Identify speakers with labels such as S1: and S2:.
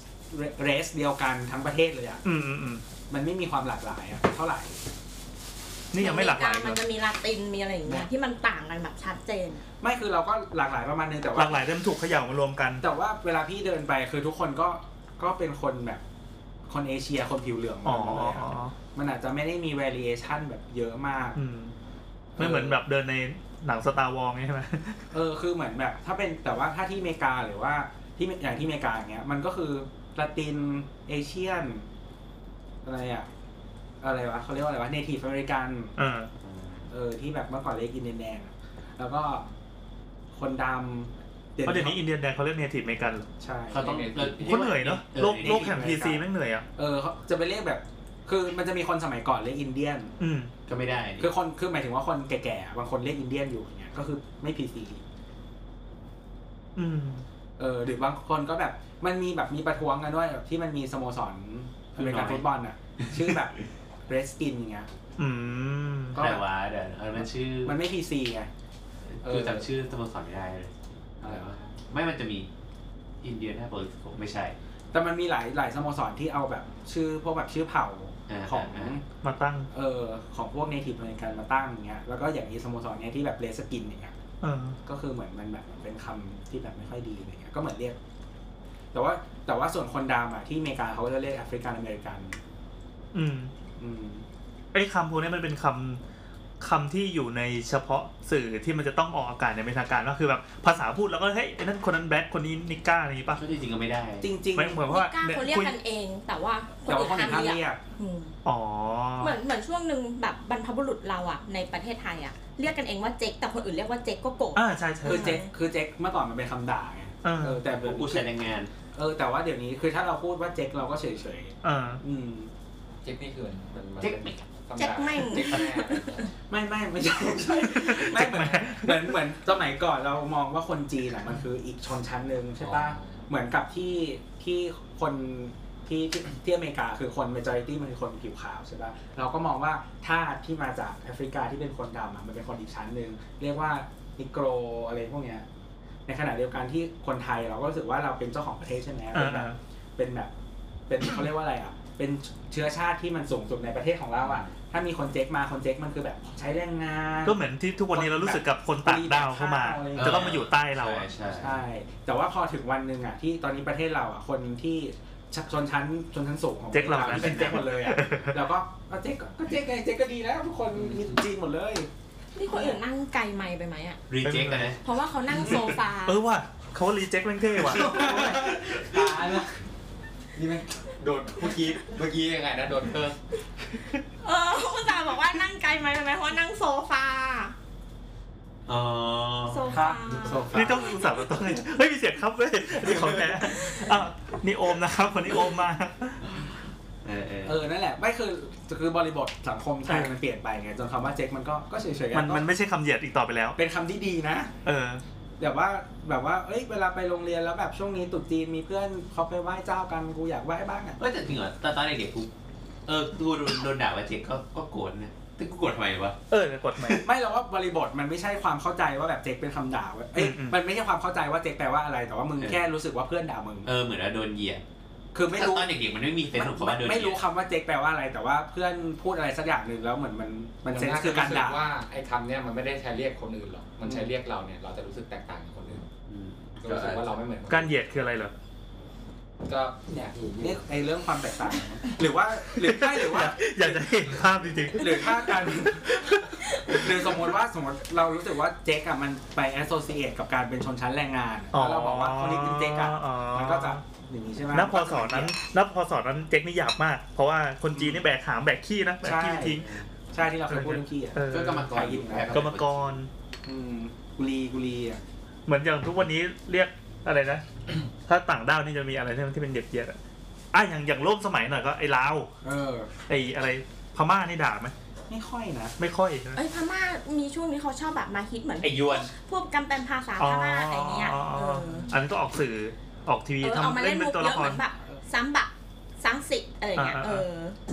S1: เรสเดียวกันทั้งประเทศเลยอ่ะ
S2: อืมอืมอืม
S1: มันไม่มีความหลากหลายอ่ะเท่าไหร่
S2: นี่ยังไม่หลากหลาย
S3: อเมัน
S2: เล
S3: จะ
S2: ย
S3: มีลาตินมีอะไรอย่างเงี้ยที่มันต่างกันแบบชัดเจน
S1: ไม่คือเราก็หลากหลายประมาณหนึงแต่
S2: ห
S1: ว่า
S2: ลากหลายแต่มันถูกเขย่ามารวมกัน
S1: แต่ว่าเวลาพี่เดินไปคือทุกคนก็ก็เป็นคนแบบคนเอเชียคนผิวเหลืองหม
S2: อ๋อ
S1: ดเลยอะมันอาจจะไม่ได้มี variation แบบเยอะมาก
S2: อืมไม่เหมือนแบบเดินในหนังสตาร์วอลใช่ไหม
S1: เออคือเหมือนแบบถ้าเป็นแต่ว่าถ้าที่อเมริกาหรือว่าที่อย่างที่อเมริกาอย่างเงี้ยมันก็คือละตินเอเชียน อะไรอะอะไรวะเขาเรียกว่าอะไรวะเนทีฟอเมริกัน
S2: เออ
S1: เออที่แบบเมื่อก่อนเรียกอินเดียนแดงอะแล้วก็คนดำ
S2: เพราะเดี๋ยวนี้อินเดียนแดงเขาเรียกเนทีฟเมกันเหรอ
S1: ใช่
S4: เขาต้อง
S2: โคนเหนื่อยเนาะโลกโลกแห่ง PC แม่งเหนื่อยอ่ะ
S1: เออเขาจะไปเรียกแบบ คือมันจะมีคนสมัยก่อนเรียกอินเดียน
S2: อืม
S4: ก็ไม่ได้
S1: คือคนคือหมายถึงว่าคนแก่ๆอะบางคนเรียกอินเดียนอยู่อย่างเงี้ยก็คือไม่พีซี
S2: อืม
S1: เออหรือบางคนก็แบบมันมีแบบมีประท้วงกันด้วยแบบที่มันมีสโมสรอเมริกันฟุตบอลอ่ะ ชื่อแบบเรสกินอย่างเงี้ย
S2: อืม
S1: ก็
S4: แต่ว่าเดี๋ยวนะมันชื่อ
S1: มันไม่พีซีไง เออ
S4: คือจำชื่อสโมสรไม่ได้เลย
S1: อะไรวะ
S4: ไม่มันจะมีอินเดียนาโพลิสไม่ใช่
S1: แต่มันมีหลายหลายสโมสรที่เอาแบบชื่อพวกแบบชื่อเผ่า
S4: อ่า
S1: ของ
S4: อ่า
S2: มาตั้ง
S1: เออของพวกเนทีฟอเมริกันมาตั้งอย่างเงี้ยแล้วก็อย่างนี้สโมสรเนี้ยที่แบบเรสกินอย่างเงี้ย
S2: เออ
S1: ก็คือเหมือนมันแบบเป็นคำที่แบบไม่ค่อยดีอะไรเงี้ยก็เหมือนเรียก แต่ว่าแต่ว่าส่วนคนดำอ่ะที่อเมริกาเขาก็จะเรียกแอฟริกันอเมริกัน
S2: อืม
S1: อืม
S2: ไอ้คำพวกนี้มันเป็นคำ คำที่อยู่ในเฉพาะสื่อที่มันจะต้องออกอากาศในเป็นทางการก็คือแบบภาษาพูดแล้วก็เฮ้ยไอ้นั่นคนนั้นแบทคนนี้นิก้าอะไรอย่างงี้ปะ
S4: ก็จริงๆก็ไม่ได้
S1: จริง
S2: ไม่เหมือนเพ
S3: นิ
S2: ราะว่า
S3: ก้าเขาเรียก
S2: คุย
S3: กันเอง แต่ว่า
S1: ๆ
S3: คน
S1: แต่
S3: อื่
S1: ว่านคนอื่น
S3: ห้า
S1: ห้าม ม
S3: เรี
S1: เรี
S3: ย
S1: ย
S3: ก
S1: ก
S3: อืม
S2: อ๋อ
S3: เหมือนเหมือนช่วงหนึ่งแบบบรรพบุรุษเราอะในประเทศไทยอะเรียกกันเองว่าเจ๊กแต่คนอื่นเรียกว่าเจ๊กก็โกะ
S2: อ่าใช่ใช่
S1: คือเจ๊กคือเจ๊กเมื่อก่อนมันเป็นคำด่าไง
S2: เออ
S1: เออแต่แบบ
S4: กูใช้แรงงาน
S1: เออแต่ว่าเดี๋ยวนี้คือถ้าเราพูดว่าเจ๊กเราก็เฉย
S2: เออ
S1: ๆอืม
S5: เจ๊กนี่คือมันมันมัน
S4: เจ๊ก
S5: ธรรดา
S3: เจ๊กแม่ง
S5: เจ๊กแม่ง
S1: ไม่ไม่ไม่ใช่ไม่ใช่ไม่เหมือนเหมือนเหมือนสมัยก่อนเรามองว่าคนจีนอ่ะมันคืออีกชนชั้นหนึ่งใช่ปะเหมือนกับที่ที่คนที่ที่ที่อเมริกาคือคน majority มันคือคนผิวขาวใช่ปะเราก็มองว่าทาสที่มาจากแอฟริกาที่เป็นคนดำอ่ะมันเป็นคนอีกชั้นหนึ่งเรียกว่านิโกรอะไรพวกเนี้ยในขณะเดียวกันที่คนไทยเราก็รู้สึกว่าเราเป็นเจ้าของประเทศใช่ไหมเป็นแบบ
S2: อ่า
S1: เป็นแบบเป็น เขาเรียกว่าอะไรอ่ะ เป็นเชื้อชาติที่มันสูงสุดในประเทศของเราอ่ะ ถ้ามีคนเจ๊กมาคนเจ๊กมันคือแบบใช้แรงงาน
S2: ก็เหมือนที่ทุกวันนี้เรารู้สึกกับคนต่างดาวเข้ามา จะต้องมาอยู่ใต้เราอะ
S4: ใช่ใช่
S1: ใช่ แต่ว่าพอถึงวันหนึ่งอ่ะที่ตอนนี้ประเทศเราอ่ะคนที่ชชนชั้นชนชั้นสูงของ
S2: เจ๊กเรานะ
S1: ที่เป็นเจ๊กหมด เลยอ่ะเราก็เอาเจ๊กก็ก็เจ๊กไงเจ๊กก็ดีแล้วทุกคนมีจีนหมดเลย
S3: นี่คนอื่นนั่งไกลไมค์ไปไหมอะ
S4: รีเจ็คนะ
S3: เพราะว่าเขานั่งโซฟา
S2: เออว่ะเขารีเจ็คแม่งเท่ ว่ะ
S5: ตายละนี่ไหมงโดดเมื่อกี้เมื่อกี้ยังไงนะโดดเพิ่ม
S3: เออคุณตาห์บอกว่านั่งไกลไหมไปไหมเพราะว่านั่งโซฟา
S4: อ๋อ
S3: โซ
S1: ครั
S3: ฟา
S1: บ
S2: นี่ต้องอุตส่าห์มาต้องเลยเฮ้ยมีเสียงครับเว้ยนี่ของแท้อ่ะนี่โอมนะครับวันนี้โอมมา
S4: เออเออ
S1: เออนั่นแหละไม่คือคือบริบทสังคมไทยมันเปลี่ยนไปไงจนคำว่าเจ๊กมันก็ก็เฉยๆ
S2: มัน
S1: ก็
S2: มันไม่ใช่คำเหยียดอีกต่อไปแล้ว
S1: เป็นคำที่ดีนะ
S2: เออ
S1: แบบว่าแบบว่า เอ้ย เวลาไปโรงเรียนแล้วแบบช่วงนี้ตรุ๊จีนมีเพื่อนเขาไปไหว้เจ้ากัน กูอยากไหว้บ้างอ่ะ
S4: เอ้ยแต่จริงเหรอตอนตอนเด็กๆกูเออกูโดนโดนด่าว่าเจ๊กก็ก็โกรธนะแต่กูโกรธทำไมวะ
S2: เออเดี๋ยวกดใหม่
S1: ไม่เราว่าบริบทมันไม่ใช่ความเข้าใจว่าแบบเจ๊กเป็นคำด่าเว้ยเอ้ย
S2: อืม
S1: มันไม่ใช่ความเข้าใจว่าเจ๊กแปลว่าอะไร แต่ว่ามึงแค่รู้สึกว่าเพื่อนด่ามึง
S4: เออเหมือนว่าโดนเหยียด
S1: คือไม่รู้
S4: ตอนเด็กๆมันไม่มีเซนส์ของคำว่าโดนเห
S1: ไม่
S4: ยีย
S1: รู้
S4: ด
S1: คำว่าเจ๊กแปลว่าอะไร แต่ว่าเพื่อนพูดอะไรสักอย่างหนึ่งแล้วเหมือนมันมันเซนส์คือการด่า
S5: สึว่าไอ้คำเนี่ยมันไม่ได้ใช้เรียกคนอื่นหรอก มันใช้เรียกเราเนี่ย เราจะรู้สึกแตกต่างจากคนอื่น
S4: อืม
S5: เรารู้สึกว่าเราไม่เหมือนคน
S2: การ
S5: อื่น
S2: เหยียดคืออะไรเหรอ
S5: ก็
S1: เนี่
S5: เนี่ย ย
S1: นี่ไอเรื่องความแตกต่างเนี่ยหรือว่าหรือไม่หรือว่า
S2: อยากจะเห็นภาพจริง
S1: หรือถ้าการ หรือสมมติว่าสมมติเรารู้สึกว่าเจ๊กอะมันไปแอสโซเ a t e กับการเป็นชนชั้นแรงงาน
S2: ๆ
S1: แล้วเราบอกว่าคนนี้เป็นเจ๊กอะ
S2: อ๋อ
S1: มันก็จะอย่างนี้ใช่ไหม
S2: นับพอสอนั้นนับพอสอนั้นเจ๊กนี่หยาบมาก เพราะว่าคนจีนนี่แบกหามแบกขี้นะแบกขี้ทิ้ง
S1: ใช่ที่เราเคยพูดเรื่องขี้อะ
S2: เออ
S4: ก็กรรมกร
S1: ใครหยิบนะ
S2: กรรมกร
S1: อืมกุลีกุลีอะ
S2: เหมือนอย่างทุกวันนี้เรียกอะไรนะ ถ้าต่างด้าวนี่จะมีอะไรที่มันที่เป็นเหยียดเหยียดๆอะอ่ะอย่างอย่างร่วมสมัยหน่อยก็ไอ้ลาว
S1: เออ
S2: ไอ้อะไรพม่านี่ด่าไหม
S1: ไม่ค่อยนะ
S2: ไม่ค่อยใช่ไหม
S3: เอ้ยพม่ามีช่วงนี้เขาชอบแบบมาฮิตเหมือน
S4: ไอยวน
S3: พวกกำแปมภาษาพม่าอะไรเงี้ย
S2: อ๋อ
S3: เอ
S2: อ๋ออ๋อ
S3: อ
S2: อันนี้ก็ออกสื่อออกทีวี
S3: เออเอามา
S2: ทำ
S3: เล่
S2: เล่
S3: น
S2: นเป็น
S3: มุก
S2: ตัว
S3: เย
S2: ละ
S3: อะ
S2: ค
S3: เหมื
S2: ร
S3: อนแบบซ้ำบะซ้ำสิอะไรเงี้ย
S2: อ่า
S3: เออ